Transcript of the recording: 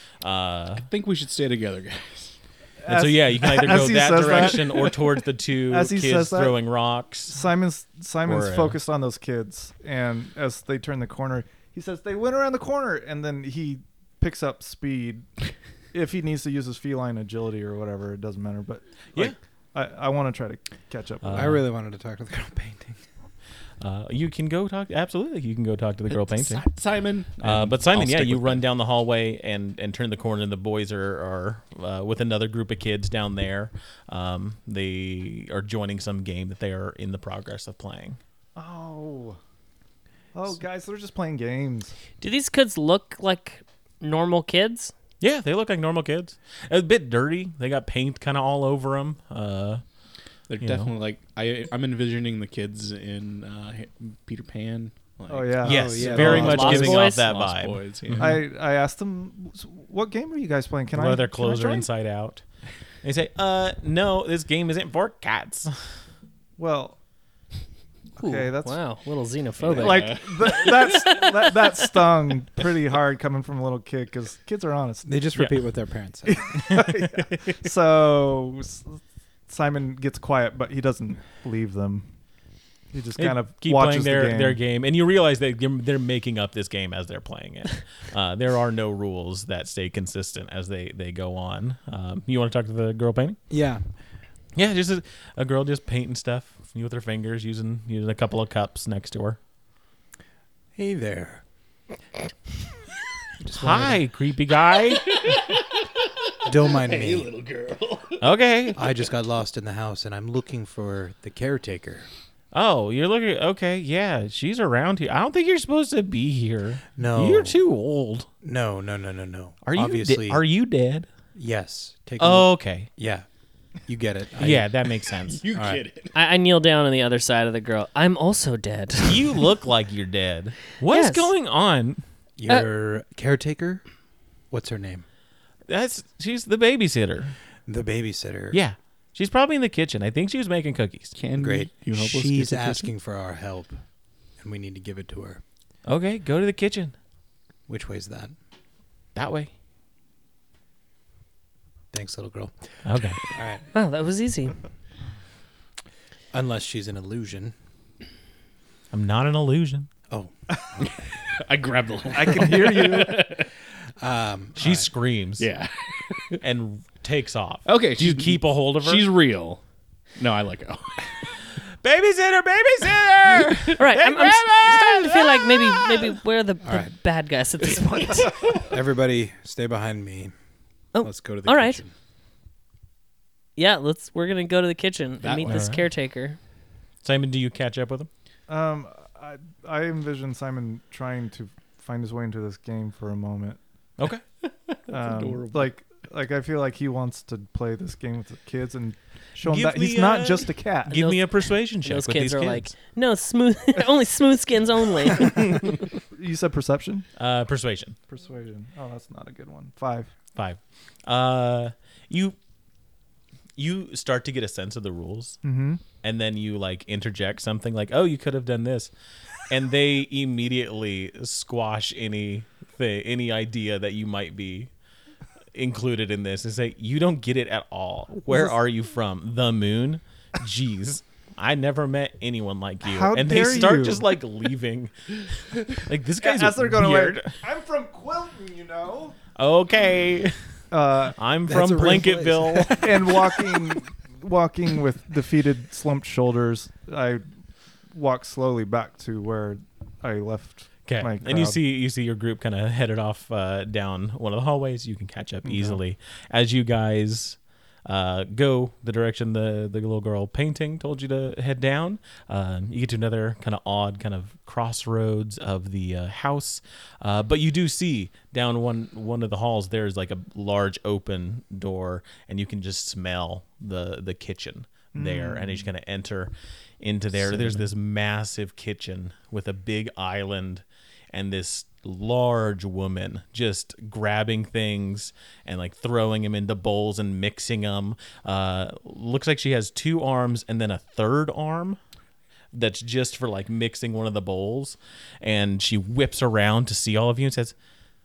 Uh, I think we should stay together, guys. and so Hmm. As- yeah, you can either as go he that says that- direction or towards the two As he kids says that- throwing rocks. Simon's Simon's Or, uh, focused on those kids, and as they turn the corner, he says they went around the corner, and then he picks up speed. if he needs to use his feline agility or whatever, it doesn't matter. But like, I, I want to try to catch up. with Uh, him. I really wanted to talk to the girl painting. Uh, you can go talk. Absolutely, you can go talk to the girl painting. Si- Simon. Uh, And but Simon, I'll yeah, stick you with run down the hallway and and turn the corner, and the boys are are uh, with another group of kids down there. Um, they are joining some game that they are in the progress of playing. oh, Oh, guys, they're just playing games. Do these kids look like normal kids? Yeah, they look like normal kids. A bit dirty. They got paint kind of all over them. Uh, They're You know. definitely like I. I'm envisioning the kids in uh, Peter Pan. Like, Oh yeah. yes, yeah, very the much Lost giving Boys? off that Lost vibe. Boys, yeah. I I asked them, what game are you guys playing? Can I? Whether their can I clothes are join?" inside out. They say, "Uh, no, this game isn't for cats." Well, Okay, that's- wow, a little xenophobic. like th- that's that, that stung pretty hard coming from a little kid because kids are honest. They just Yeah. repeat what their parents say. So S- Simon gets quiet, but he doesn't leave them. He just They kind of keep watches playing their the game. their game, and you realize that they're- they're making up this game as they're playing it. uh, there are no rules that stay consistent as they they go on. Um, you want to talk to the girl painting? yeah. Yeah, just a, a girl just painting stuff with her fingers, using using a couple of cups next to her. Hey there. Hi, creepy guy. Don't mind me. okay. I just got lost in the house and I'm looking for the caretaker. Oh, you're looking. Okay, yeah, she's around here. I don't think you're supposed to be here. No. you're too old. No, no, no, no, no. Are you? de- obviously? are you dead? Yes. Take. A Oh, look. okay. yeah. You get it. I- yeah, that makes sense. you get right. it. I, I kneel down on the other side of the girl. I'm also dead. you look like you're dead. What's Yes. going on? Your caretaker. What's her name? That's she's the babysitter. The babysitter. Yeah, she's probably in the kitchen. I think she was making cookies. Can Great. Mm-hmm. You help us get She's the kitchen? asking for our help, and we need to give it to her. Okay, go to the kitchen Which way's that? that way. Thanks, little girl. Okay. All right. wow, that was easy. Unless she's an illusion. I'm not an illusion. Oh. I grabbed the. Line. I can hear you. Um. She screams Yeah. and takes off. Okay. Do you keep a hold of her? She's real. No, I let go. babysitter, babysitter. All right, I'm, I'm s- starting to feel like maybe maybe we're the, the right. bad guys at this point. Everybody, stay behind me. Oh, Let's go to the all right. kitchen. yeah, let's. We're gonna go to the kitchen That and meet way. this All right. caretaker. Simon, do you catch up with him? Um, I I envision Simon trying to find his way into this game for a moment. Okay. Um, adorable. Like like I feel like he wants to play this game with the kids and show them Give that he's me not a- just a cat. Give those- me a persuasion And check. those with kids these are kids. like, no, smooth, only smooth skins only. You said perception. uh, persuasion Persuasion. Oh, that's not a good one. Five. five. Uh, you you start to get a sense of the rules, Mm-hmm. and then you like interject something like, "Oh, you could have done this," and they immediately squash any thing, any idea that you might be included in this, and say, "You don't get it at all. Where are you from? The moon? Jeez." I never met anyone like you, How and they dare start you. just like leaving. like this guy's As they're going weird. away. I'm from Quilton, you know. Okay, Uh, I'm That's from a real place. Blanketville. and walking, walking with defeated, slumped shoulders, I walk slowly back to where I left. Okay, my and you crowd. see you see your group kind of headed off uh, down one of the hallways. You can catch up easily as you guys uh, go the direction the the little girl painting told you to head down. Um, you get to another kind of odd kind of crossroads of the uh, house, uh, but you do see down one one of the halls there's like a large open door, and you can just smell the the kitchen there, and as you kind of enter into there, there's this massive kitchen with a big island and this large woman just grabbing things and like throwing them into bowls and mixing them. Uh, looks like she has two arms and then a third arm that's just for like mixing one of the bowls. And she whips around to see all of you and says,